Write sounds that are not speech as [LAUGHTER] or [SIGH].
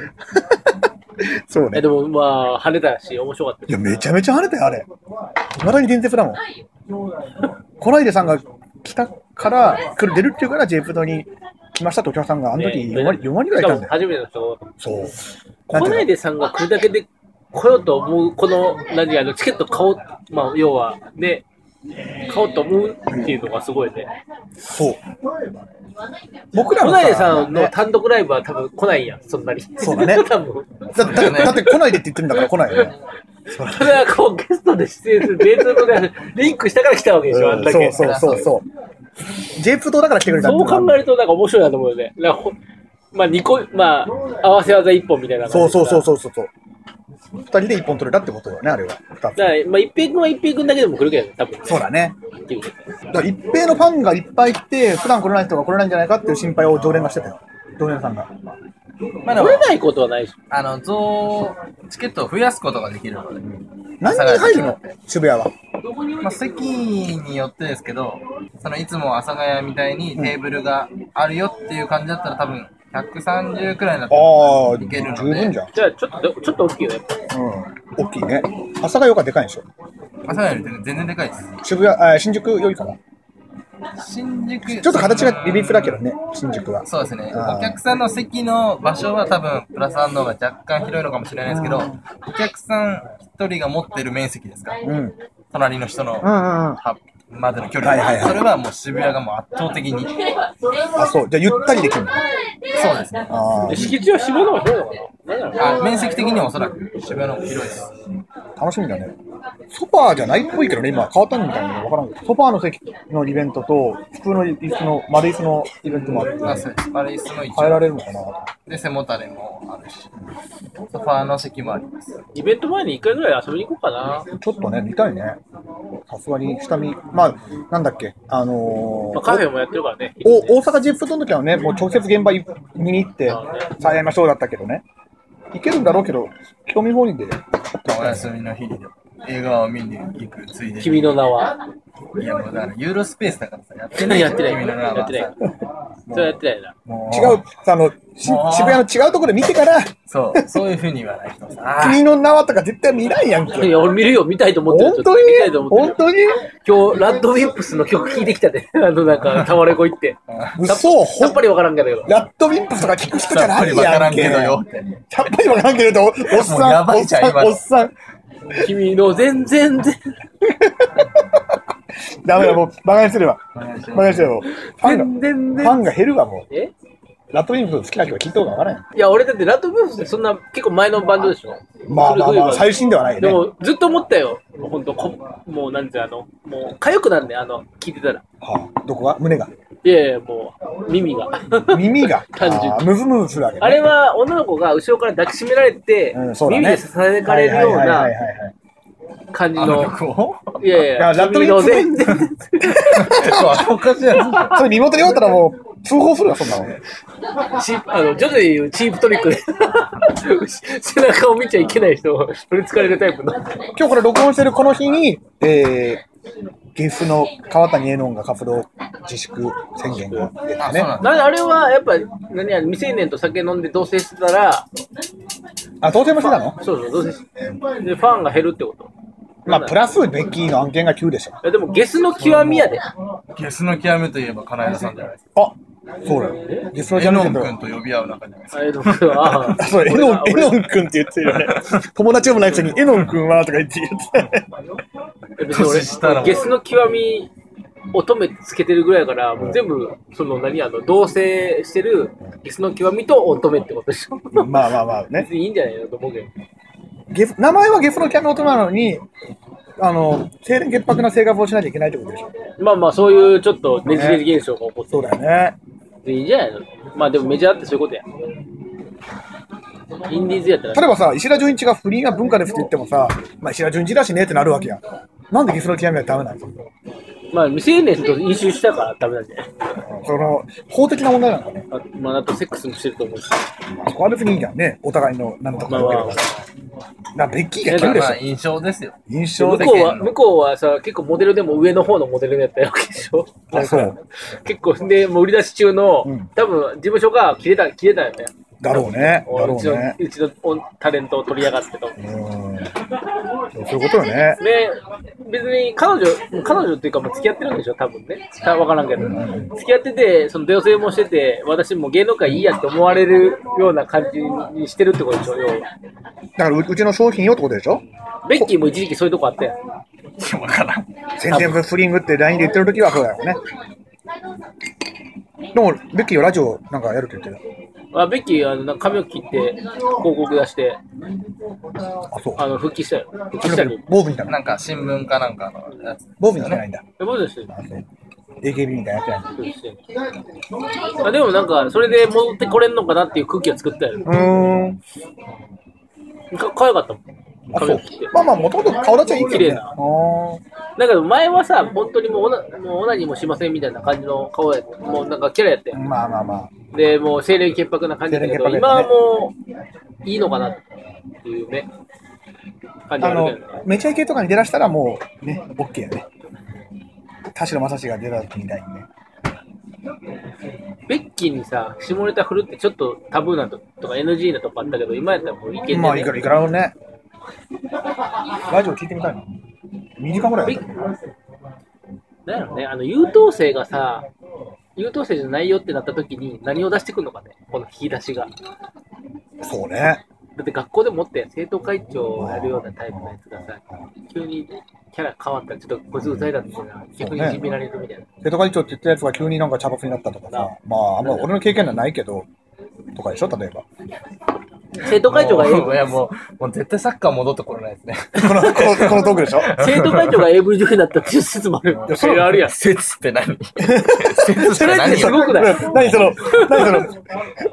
そうねえ、。でもまあ、跳ねたし、面白かったいや、めちゃめちゃ跳ねたよ、あれ。未だに伝説だもん。コライデさんが来たから、来る出るっていうから、ジェイプドに来ましたってお客さんが、あの時4割 ,4 割ぐらいいたんだしよ。かも初めての人そう。ながん来てないいうでさんが来るだけで来ようと思う、この、何あの、チケット買おう、まあ、要は、ね、買おうと思うっていうのがすごいね。のそう。僕らコもナイデさんのね単独ライブは多分来ないやん、そんなに。そうだね [LAUGHS] 多分。だだだって来ないでって言ってるんだから来ないよ [LAUGHS] ね。それはこう、ゲストで出演する、レートとね、リンクしたから来たわけでしょ、あんだそけ。うそうそうそう。ジェイプドだから来てくれたっていそうのがある考えると、なんか面白いなと思うよね。なんかほまあ、二個、まあ、合わせ技一本みたいなそうそうそうう。そうそうそう。二人で一本取れたってことだよね、あれは。二つだから、まあ、一平君は一平君だけでも来るけどね、多分。そうだね。っていうねだから一平のファンがいっぱい来て、普段来れない人が来れないんじゃないかっていう心配を常連がしてたよ。常連さんが。まあで来も、れないことはないし。あの、増、チケットを増やすことができるので、何人入るの渋谷は。まあ、席によってですけど、そのいつも阿佐ヶ谷みたいにテーブルがあるよっていう感じだったら多分130くらいだったらああ、いけるので十分じゃん。じゃあ、ちょっと、ちょっと大きいよね。うん。大きいね。阿佐ヶ谷がでかいんでしょ。阿佐ヶ谷より全然でかいです。渋谷、あー新宿よりかな。新宿ちょっと形がリリーフだけどね、新宿は。そうですねあーお客さんの席の場所は多分プラスアンドが若干広いのかもしれないですけどお客さん一人が持ってる面積ですかうん。うんうん隣の人のうん。はまでの距離、はいはいはいそれはもう渋谷がもう圧倒的にあ、そう。じゃあゆったりできるの。あそうですねあで、敷地は絞るのが広いのかななんだろあ面積的にはおそらく渋谷の方が広いですー、楽しみだね。ソファーじゃないっぽいけどね、今変わったみたいなのわからんけど。ソファーの席のイベントと、普通の椅子の、丸椅子のイベントもあっあて、そうですあれ椅子の一変え応られるのかなで背もたれもあるしソファーの席もありますうイベント前に一回ぐらい遊びに行こうかな。ちょっとね、見たいね。さすがに下見、まあ、なんだっけ、あのーまあ、カフェもやってるからね。お大阪ジェップトの時はね、もう直接現場に見に行ってあーね、再やりましょうだったけどね。行けるんだろうけど、興味本位で。お休みの日に映画を見に行くついでに君の名は。いやもうだからユーロスペースだからさやってないやってない。君の名はやってない。それはやってないな。も違う、あの、しもう渋谷の違うところで見てから、そうそういうふうに言わ [LAUGHS] ないとさ国の縄とか絶対見ないやんいけ。や、俺見るよ、見たいと思ってる。本当ちょっとに見たいと思って本る。当に今日、ラッドウィップスの曲聴いてきたで。あの、なんか、タワレコ行って。嘘やほっぱりわからんけどよ。ラッドウィンプスとか聞く人じゃさっなぱいりわかやらんんけ。けどやよっぱりわからんけど、おおっもうやさん、ばおいっじゃさんん、今のおっさん。君の全然、全ダメだ、もう、馬鹿にすれば。馬鹿にすれば。ファン然、全が、ファ然。ンが減るわ、もえう。ラッドウィンプス好きな人が聞いた方がわからんやん。いや、俺だってラッドウィップスってそんな結構前のバンドでしょ。まあまあまあ、古いバンド最新ではないでよね。も、ずっと思ったよ。もうほんと、こもう、なんていうのあの、もう、かゆくなんね、あの、聞いてたら。はあ、どこが [LAUGHS] 胸が。いやいや、もう、耳が。耳が。単純あームズムズするわけね。あれは女の子が後ろから抱きしめられて、うんそうだね耳で支えかれるようはいはいなはいはい感じあのの。曲をいやいや、だからラッドウィ君ッのプス全然。おかしいやそれ身元で言われたらもう、通報するわ、そんなの。チープあの徐々に言うチープトリックで [LAUGHS] 背中を見ちゃいけない人を取りつかれるタイプの今日これ録音してるこの日に、えー、岐阜の川谷絵音が活動自粛宣言が出たあそうねな。んだなんであれはやっぱ何や未成年と酒飲んで同棲してたらあ、当選もしてたのそうそう同棲してでファンが減るってことまあ、プラスベッキーの案件が急でしょ。いやでもゲスの極みやでゲスの極めといえば金枝さんじゃないですかあ、そうだよ。ゲスのジエャンノルンだ君と呼び合う中じゃないですあれのあああ、そう、エ俺ノンが、エ俺ノン君って言ってるよね。友達でもないくせに、エノン君はとか言って言ってたよね。別に俺年下なのにゲスの極み乙女つけてるぐらいやから、もう全部、その何あの、同棲してるゲスの極みと乙女ってことでしょ。まあまあまあね別。にいいんじゃないのと思うけど。ゲス名前はゲスのキャンの音なのに、あの、清廉潔白な生活をしなきゃいけないってことでしょ。まあまあ、そういうちょっとねじれ現象が起こってそうだよね。いいんじゃないのまあでもメジャーってそういうことや。インディーズやったら例えばさ、石田純一が不倫が文化ですって言ってもさ、まあ、石田純一だしねってなるわけやん。なんでゲスの極みはダメなのまあ未成年と飲酒したからダメなんじゃないその、法的な問題なのかね。あまああとセックスもしてると思うし。そこは別にいいじゃんね。お互いのなんとかまあだけまあど。な、ベッキーがか急でしまあょ。印象ですよ [LAUGHS] 印象向的こうは、向こうはさ、結構モデルでも上の方のモデルやったわけでしょ。あそう。結構、で、もう売り出し中の、うん多分、事務所が切れた、切れたよね。だろうね。だおろうちうのね。うちのおタレントを取り上がってと。うね、ん。そういうことよね。別に彼女、彼女っていうか、もう付き合ってるんでしょ、多分ね。た分からんけど。付き合ってて、その同性もしてて、私もう芸能界いいやって思われるような感じにしてるってことでしょ、要はだからううちの商品よってことでしょベッキーも一時期そういうとこあったやん。わからん。全然フリングって LINE で言ってるときはそうだよね。でも、ベッキーはラジオなんかやるって言ってる。あベッキーあのなんか髪を切って広告出してあ、そう。あの復帰したよ。復帰髪したのり毛。ボーブみたいな。なんか新聞かなんかのやつ、ボーブじゃないんだ。え、もしかしてあ、そう。AKB みたいなやつやん。そうですねあでもなんか、それで戻ってこれんのかなっていう空気を作ったよね。うーん。か可愛かったもん。あ、そ髪をう切って。。まあまあ、もともと顔立ちはいいけど綺麗ね。なあーだけど前はさ、本当にもうオナもうオナニーもしませんみたいな感じの顔やったもうなんかキャラやったよ。まあまあまあ。で、もう清廉潔白な感じだけど、清廉潔白やね今はもういいのかなっていうね、感じあがあのるけどね。、めちゃイケとかに出だしたらもう、ね、OK やね。田代正史が出た時みたいにね。ベッキーにさ、下ネタ振るってちょっとタブーなととか NG なとこあったけど、今やったらもういけて、ね、まあ、いくら、いくらのね。ラジオ聞いてみたいな。2時間ぐらいベやったッなんやろね、あの優等生がさ、優等生じゃないよってなった時に何を出してくるのかね、この引き出しが。だそうね。って学校でもって生徒会長をやるようなタイプのやつがさ、急にキャラ変わったらちょっとこいつうざいだってな、逆にいじめられるみたいな。瀬戸会長って言ったやつが急になんか茶髪になったとかさ、まあ、あんま俺の経験はないけど、とかでしょ、例えば。生徒会長が [LAUGHS] もうい AV やもう、もう絶対サッカー戻ってこれないですね。 [LAUGHS] この、この、このトークで [LAUGHS] しょ。生徒会長が AV 女優になったっていう説もある。やそういやあるや [LAUGHS] ん。説って [LAUGHS] 何説って何すよごくないうん何その、何その、